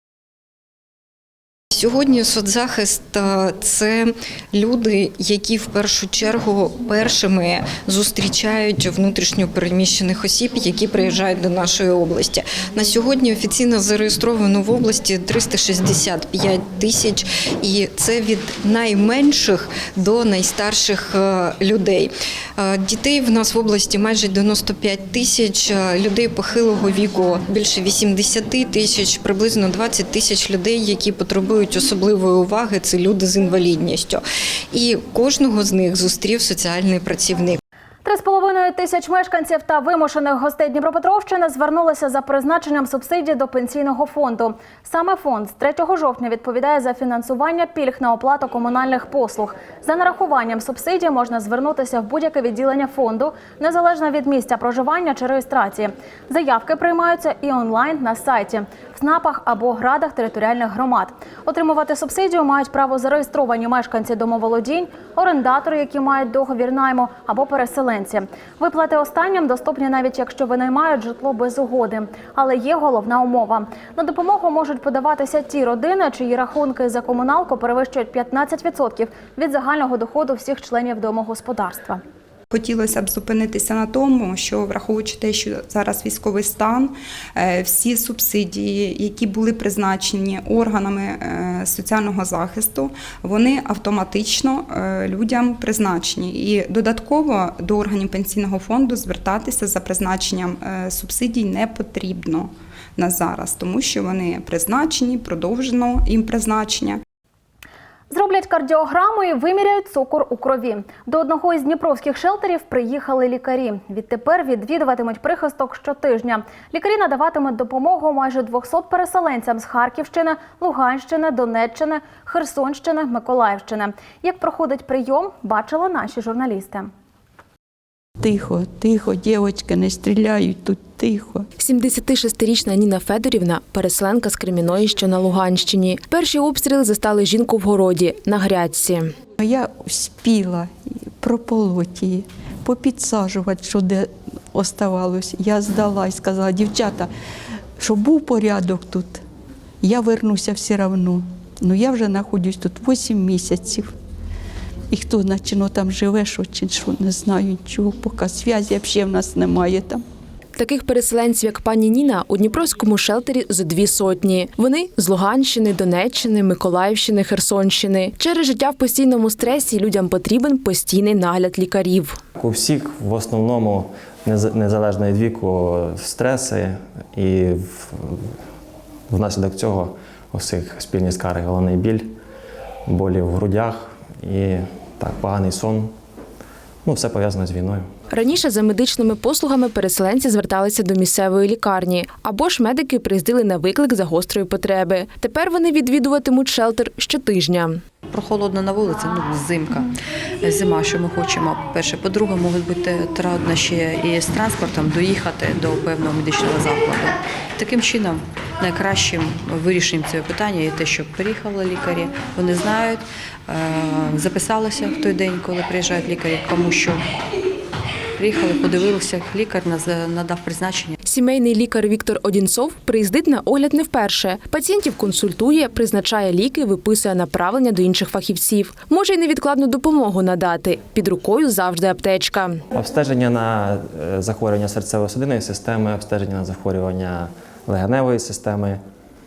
Сьогодні соцзахист це люди, які в першу чергу першими зустрічають внутрішньо переміщених осіб, які приїжджають до нашої області. На сьогодні офіційно зареєстровано в області 365 тисяч, і це від найменших до найстарших людей. Дітей в нас в області майже 95 тисяч, людей похилого віку більше 80 тисяч, приблизно 20 тисяч людей, які потребують особливої уваги. Це люди з інвалідністю. І кожного з них зустрів соціальний працівник. Три з половиною тисяч мешканців та вимушених гостей Дніпропетровщини звернулися за призначенням субсидій до пенсійного фонду. Саме фонд з 3 жовтня відповідає за фінансування пільг на оплату комунальних послуг. За нарахуванням субсидій можна звернутися в будь-яке відділення фонду, незалежно від місця проживання чи реєстрації. Заявки приймаються і онлайн на сайті. В СНАПах або градах територіальних громад отримувати субсидію мають право зареєстровані мешканці домоволодінь, орендатори, які мають договір найму, або переселенці. Виплати останнім доступні навіть якщо винаймають житло без угоди. Але є головна умова: на допомогу можуть подаватися ті родини, чиї рахунки за комуналку перевищують 15% від загального доходу всіх членів домогосподарства. Хотілося б зупинитися на тому, що враховуючи те, що зараз військовий стан, е, всі субсидії, які були призначені органами е, соціального захисту, вони автоматично е, людям призначені. І додатково до органів пенсійного фонду звертатися за призначенням субсидій не потрібно на зараз, тому що вони призначені, продовжено їм призначення. Зроблять кардіограму і виміряють цукор у крові. До одного із дніпровських шелтерів приїхали лікарі. Відтепер відвідуватимуть прихисток щотижня. Лікарі надаватимуть допомогу майже 200 переселенцям з Харківщини, Луганщини, Донеччини, Херсонщини, Миколаївщини. Як проходить прийом, бачили наші журналісти. Тихо, тихо, дівчатка, не стріляють тут тихо. 76-річна Ніна Федорівна – переселенка з Креміної, що на Луганщині. Перші обстріли застали жінку в городі на грядці. Я спіла прополоть її, попідсаджувати, що де оставалось. Я здала і сказала, дівчата, щоб був порядок тут, я вернуся все одно. Ну я вже знаходжусь тут 8 місяців. І хто наче там живе, що чи що, не знаю нічого, поки зв'язі взагалі в нас немає там. Таких переселенців, як пані Ніна, у Дніпровському шелтері зо дві сотні. Вони з Луганщини, Донеччини, Миколаївщини, Херсонщини. Через життя в постійному стресі людям потрібен постійний нагляд лікарів. У всіх в основному незалежно від віку стреси, і внаслідок цього у всіх спільні скарги, головний біль, болі в грудях і так, поганий сон. Ну, все пов'язано з війною. Раніше за медичними послугами переселенці зверталися до місцевої лікарні, або ж медики приїздили на виклик за гострої потреби. Тепер вони відвідуватимуть шелтер щотижня. Прохолодно на вулиці, ну зимка, зима, що ми хочемо. По-перше, по-друге, можуть бути трудно ще і з транспортом доїхати до певного медичного закладу. Таким чином, найкращим вирішенням цього питання є те, що приїхали лікарі, вони знають, е, записалися в той день, коли приїжджають лікарі, кому що. Приїхали, подивилися, лікар надав призначення. Сімейний лікар Віктор Одінцов приїздить на огляд не вперше. Пацієнтів консультує, призначає ліки, виписує направлення до інших фахівців. Може й невідкладну допомогу надати. Під рукою завжди аптечка. Обстеження на е, захворювання серцево-судинної системи, обстеження на захворювання легеневої системи.